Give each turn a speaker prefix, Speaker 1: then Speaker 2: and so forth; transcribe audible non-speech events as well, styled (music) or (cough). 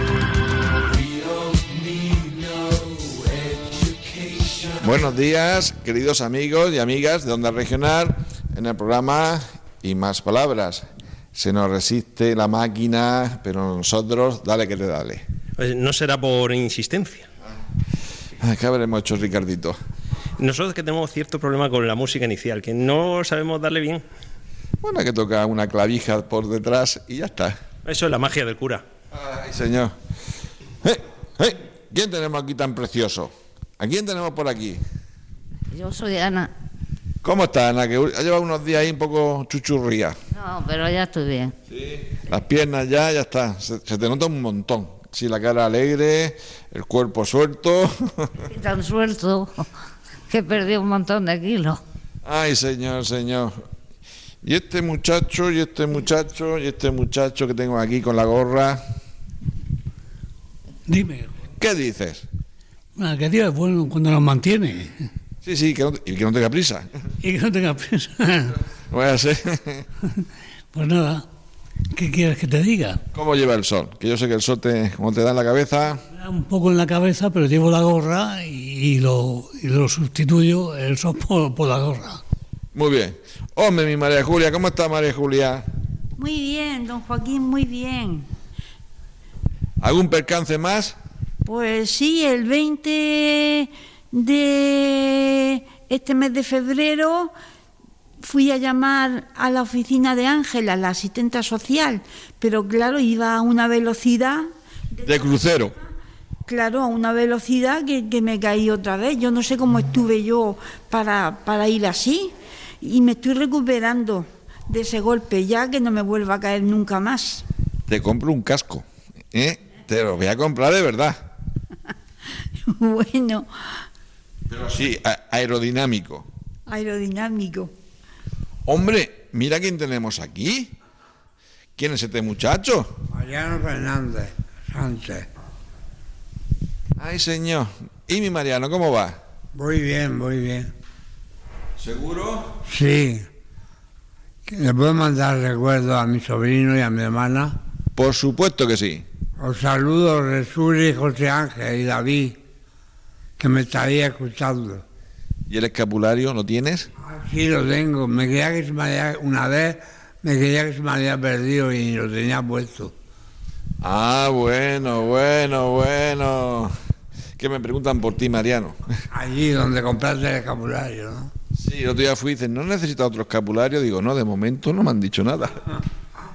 Speaker 1: Buenos días, queridos amigos y amigas de Onda Regional, en el programa y más palabras. Se nos resiste la máquina, pero nosotros, dale que le dale.
Speaker 2: Pues no será por insistencia.
Speaker 1: Ay, ¿Qué habremos hecho, Ricardito?
Speaker 2: Nosotros que tenemos cierto problema con la música inicial, que no sabemos darle bien.
Speaker 1: Bueno, que toca una clavija por detrás y ya está.
Speaker 2: Eso es la magia del cura.
Speaker 1: Ay, señor. Eh, eh, ¿Quién tenemos aquí tan precioso? ¿A quién tenemos por aquí?
Speaker 3: Yo soy Ana.
Speaker 1: ¿Cómo está, Ana? Que ha llevado unos días ahí un poco chuchurría.
Speaker 3: No, pero ya estoy bien.
Speaker 1: Las piernas ya, ya está. Se, se te nota un montón. Sí, la cara alegre, el cuerpo suelto. (laughs)
Speaker 3: Y tan suelto que perdí un montón de kilos.
Speaker 1: Ay, señor, señor. Y este muchacho, y este muchacho, y este muchacho que tengo aquí con la gorra.
Speaker 4: Dime,
Speaker 1: ¿Qué dices?
Speaker 4: ah, que Dios es bueno cuando nos mantiene
Speaker 1: Sí, sí, que no, te- y que no tenga prisa. (laughs)
Speaker 4: y que no tenga prisa. (laughs)
Speaker 1: No vaya a ser.
Speaker 4: Pues nada, ¿qué quieres que te diga?
Speaker 1: (laughs) ¿Cómo lleva el sol? Que yo sé que el sol te, como te da en la cabeza.
Speaker 4: Me da un poco en la cabeza, pero llevo la gorra y, y lo, y lo sustituyo el sol por, por la gorra.
Speaker 1: Muy bien. Hombre, mi María Julia, ¿cómo está María Julia?
Speaker 5: Muy bien, don Joaquín, muy bien.
Speaker 1: ¿Algún percance más?
Speaker 5: Pues sí, el 20 de este mes de febrero fui a llamar a la oficina de Ángela, la asistenta social, pero claro, iba a una velocidad,
Speaker 1: De crucero.
Speaker 5: claro, a una velocidad que, que me caí otra vez. Yo no sé cómo estuve yo para, para ir así y me estoy recuperando de ese golpe ya que no me vuelva a caer nunca más. (laughs)
Speaker 1: Te compro un casco. ¿eh? Te lo voy a comprar de verdad.
Speaker 5: bueno,
Speaker 1: Pero sí, a- aerodinámico.
Speaker 5: aerodinámico.
Speaker 1: Hombre, mira quién tenemos aquí. ¿Quién es este muchacho?
Speaker 6: Mariano Fernández Sánchez.
Speaker 1: Ay, señor. ¿Y mi Mariano, cómo va?
Speaker 6: Muy bien, muy bien.
Speaker 1: ¿Seguro?
Speaker 6: Sí. Le puedo mandar recuerdos a mi sobrino y a mi hermana.
Speaker 1: Por supuesto que sí.
Speaker 6: Os saludo, Resuri, José Ángel y David, que me estaría escuchando.
Speaker 1: ¿Y el escapulario lo tienes?
Speaker 6: Aquí lo tengo. Me creía que se me había, una vez me creía que se me había perdido y lo tenía puesto.
Speaker 1: Ah, bueno, bueno, bueno. Que me preguntan por ti, Mariano. (laughs)
Speaker 6: Allí donde compraste el escapulario, ¿no?
Speaker 1: Sí, el otro día fui y dicen, ¿no necesitas otro escapulario? Digo, no, de momento no me han dicho nada.